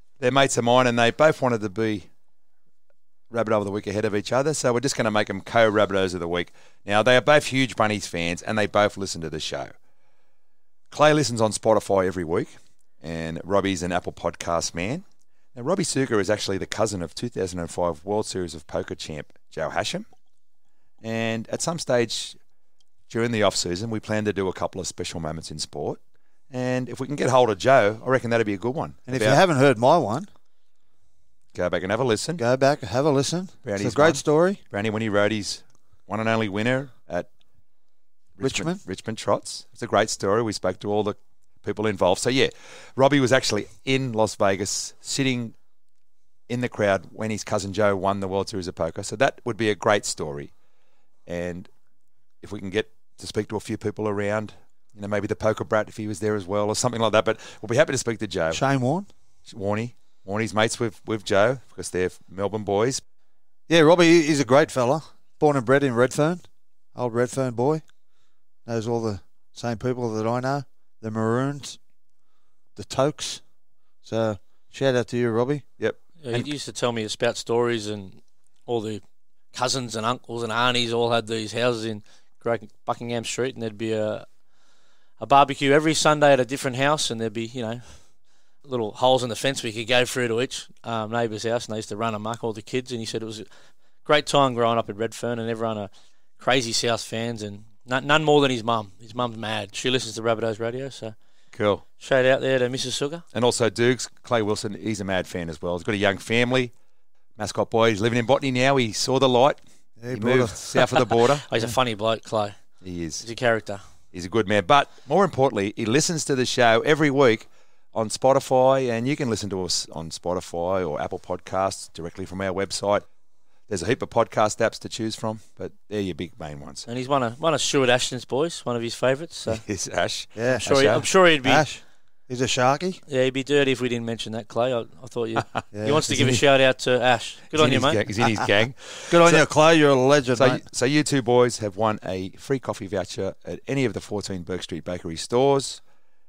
they're mates of mine and they both wanted to be Rabbit of the Week ahead of each other. So we're just going to make them co Rabbitohs of the Week. Now, they are both huge Bunnies fans and they both listen to the show. Clay listens on Spotify every week, and Robbie's an Apple Podcast man. Now, Robbie Sukkar is actually the cousin of 2005 World Series of Poker champ Joe Hachem. And at some stage during the off season, we plan to do a couple of special moments in sport. And if we can get hold of Joe, I reckon that'd be a good one. And if About- you haven't heard my one, go back and have a listen. go back, and have a listen. Brownie's it's a great one. story. Brownie when he rode his one and only winner at Richmond. Richmond Trots. It's a great story. We spoke to all the people involved. So yeah, Robbie was actually in Las Vegas, sitting in the crowd when his cousin Joe won the World Series of Poker. So that would be a great story. And if we can get to speak to a few people around, you know, maybe the poker brat if he was there as well, or something like that. But we'll be happy to speak to Joe. Shane Warne. Warney. Warney's mates with, with Joe because they're Melbourne boys. Yeah, Robbie is a great fella. Born and bred in Redfern. Old Redfern boy. Knows all the same people that I know. The Maroons, the Tokes. So shout out to you, Robbie. Yep. Yeah, he used to tell me about stories and all the cousins and uncles and aunties all had these houses in Great Buckingham Street, and there'd be a a barbecue every Sunday at a different house, and there'd be you know little holes in the fence we could go through to each um, neighbour's house, and they used to run amok all the kids. And he said it was a great time growing up in Redfern, and everyone are crazy South fans, and none, none more than his mum. His mum's mad. She listens to Rabbitohs radio, so Cool. shout out there to Mrs. Sukkar. And also Dukes, Clay Wilson, he's a mad fan as well. He's got a young family. Mascot boy, he's living in Botany now. He saw the light. Yeah, he brought moved a- south of the border. Oh, he's a funny bloke, Clay. He is. He's a character. He's a good man. But more importantly, he listens to the show every week on Spotify, and you can listen to us on Spotify or Apple Podcasts directly from our website. There's a heap of podcast apps to choose from, but they're your big main ones. And he's one of one of Stuart Ashton's boys, one of his favourites. So Here's Ash. Yeah. I'm sure, he, I'm sure he'd be Ash. He's a sharky. yeah he'd be dirty if we didn't mention that Clay. I, I thought you Yeah. he wants to He's give a in- shout out to Ash. Good on you, his mate. gang- He's in his gang. Good on So- you, Clay. You're a legend, So, mate. so you two boys have won a free coffee voucher at any of the 14 Bourke Street Bakery stores.